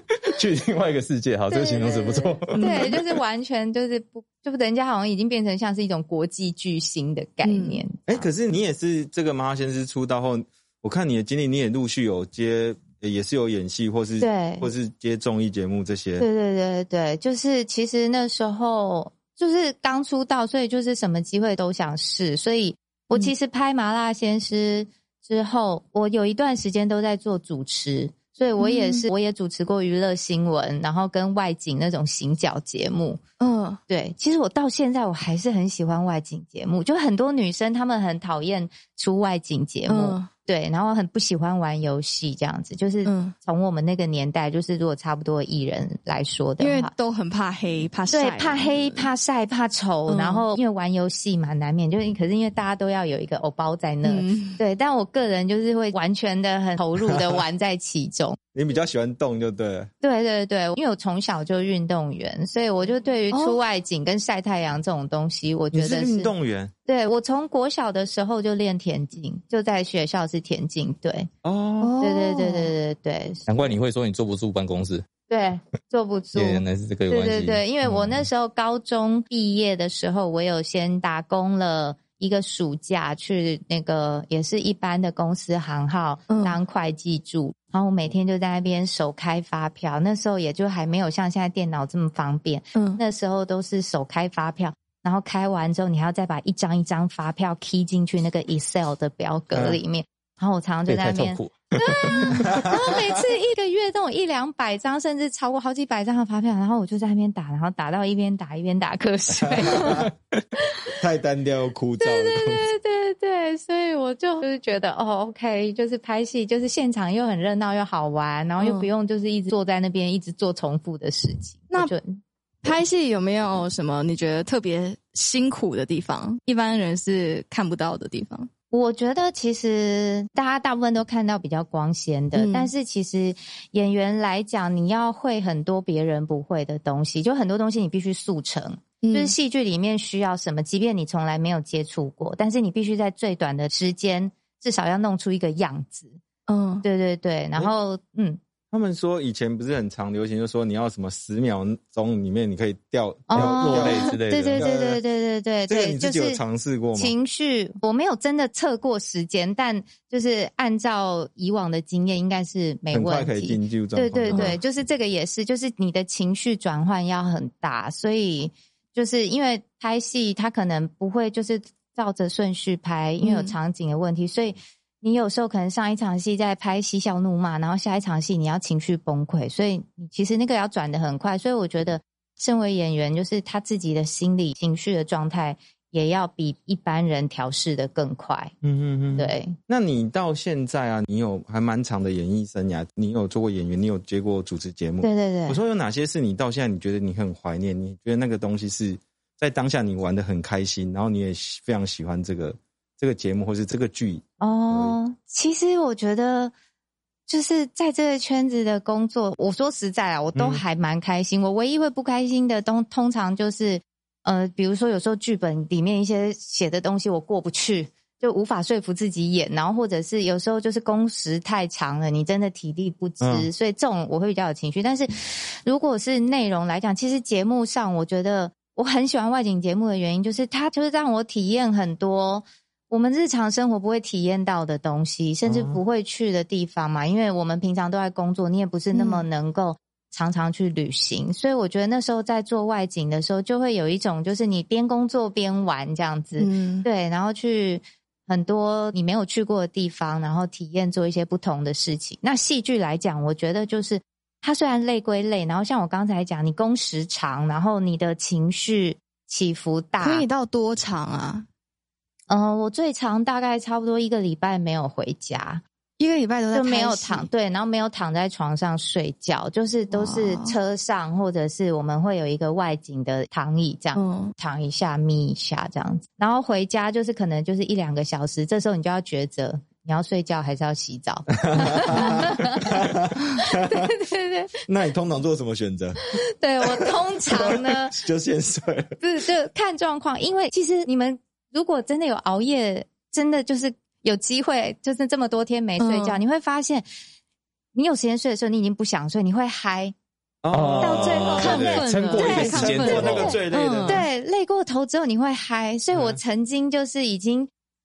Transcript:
去另外一个世界。好，这个形容词不错。 对，就是完全就是不，就是人家好像已经变成像是一种国际巨星的概念。哎，可是你也是这个麻辣鲜师出道后，我看你的经历，你也陆续有接，也是有演戏，或是对或是接综艺节目这些。对对对对，就是其实那时候就是刚出道，所以就是什么机会都想试。所以嗯我其实拍《麻辣鲜师》之后，我有一段时间都在做主持，所以我也嗯是、我也主持过娱乐新闻，然后跟外景那种行脚节目。嗯，对，其实我到现在我还是很喜欢外景节目，就很多女生她们很讨厌出外景节目，嗯对，然后很不喜欢玩游戏这样子，就是嗯从我们那个年代，就是如果差不多艺人来说的因为话。都很怕黑，怕晒对，怕黑、怕晒、怕丑，嗯然后因为玩游戏嘛，难免就是，可是因为大家都要有一个偶包在那，嗯，对。但我个人就是会完全的很投入的玩在其中，你比较喜欢动，就对了。对对对，因为我从小就运动员，所以我就对于哦出外景跟晒太阳这种东西，我觉你得是是运动员对我从国小的时候就练田径，就在学校是田径队。哦，哦对对对对对对难怪你会说你坐不住办公室，对，坐不住。也原来是这个有对关系。嗯对对，因为我那时候高中毕业的时候，我有先打工了一个暑假，去那个也是一般的公司行号嗯当会计助，然后我每天就在那边手开发票。那时候也就还没有像现在电脑这么方便，嗯那时候都是手开发票，然后开完之后，你还要再把一嗯张一张发票 key 进去那个 Excel 的表格里面。然后我常常这就也太在那痛边苦。 然后每次一个月都有一两百张，甚至超过好几百张的发票，然后我就在那边打，然后打到一边打一边打 瞌睡。 太单调又枯燥了。对对对，所以我就就是觉得哦，OK，就是拍戏，就是现场又很热闹又好玩，然后又嗯不用就是一直坐在那边一直做重复的事情。那我就拍戏有没有什么你觉得特别辛苦的地方？一般人是看不到的地方。我觉得其实大家大部分都看到比较光鲜的，嗯但是其实演员来讲，你要会很多别人不会的东西，就很多东西你必须速成。嗯就就是戏剧里面需要什么，即便你从来没有接触过，但是你必须在最短的时间，至少要弄出一个样子。嗯，对对对，哦然后嗯，他们说以前不是很常流行，就说你要什么十秒钟里面你可以掉哦掉落泪，之类的 对对对对 对对对这个你对，自己就有是尝试过吗？情绪，我没有真的测过时间，但就是按照以往的经验，应该是没很快问可以题。进入状对况。对对，就是这个也是，就是你的情绪转换要很大，所以就是因为拍戏，它可能不会就是照着顺序拍，因为有嗯场景的问题，所以你有时候可能上一场戏在拍嬉笑怒骂，然后下一场戏你要情绪崩溃，所以你其实那个要转的很快，所以我觉得身为演员，就是他自己的心理情绪的状态也要比一般人调试的更快，嗯嗯嗯，。对。那你到现在啊，你有还蛮长的演艺生涯，你有做过演员，你有接过主持节目。对对对，我说有哪些是你到现在你觉得你很怀念，你觉得那个东西是在当下你玩的很开心，然后你也喜非常喜欢这个这个节目或是这个剧。哦，其实我觉得就是在这个圈子的工作，我说实在啊，我都嗯还蛮开心。我唯一会不开心的东，通常就是呃，比如说有时候剧本里面一些写的东西我过不去。就无法说服自己演，然后或者是有时候就是工时太长了，你真的体力不支，嗯所以这种我会比较有情绪。但是如果是内容来讲，其实节目上我觉得我很喜欢外景节目的原因，就是它就是让我体验很多我们日常生活不会体验到的东西，甚哦至不会去的地方嘛，因为我们平常都在工作，你也不是那嗯么能够常常去旅行，所以我觉得那时候在做外景的时候，就会有一种就是你边工作边玩这样子，嗯，对，然后去很多你没有去过的地方，然后体验做一些不同的事情。那戏剧来讲，我觉得就是它虽然累归累，然后像我刚才讲，你工时长，然后你的情绪起伏大，可以到多长啊？嗯，我最长大概差不多一个礼拜没有回家，一个礼拜都在就没拍有戏躺对，然后没有躺在床上睡觉，就是都是哇车上或者是我们会有一个外景的躺椅这样。 嗯，躺一下，眯一下这样子，然后回家就是可能就是一两个小时，这时候你就要抉择，你要睡觉还是要洗澡？ 对对对，那你通常做什么选择？对我通常呢，就先睡。 不就看状况，因为其实你们如果真的有熬夜，真的就是有机会，就是这么多天没睡觉，嗯你会发现，你有时间睡的时候，你已经不想睡，你会嗨，到最后对亢奋对了撑过一个时间对之对过那对个后，最累嗯，的对，累过头之后你会嗨，所以我曾经就是已经。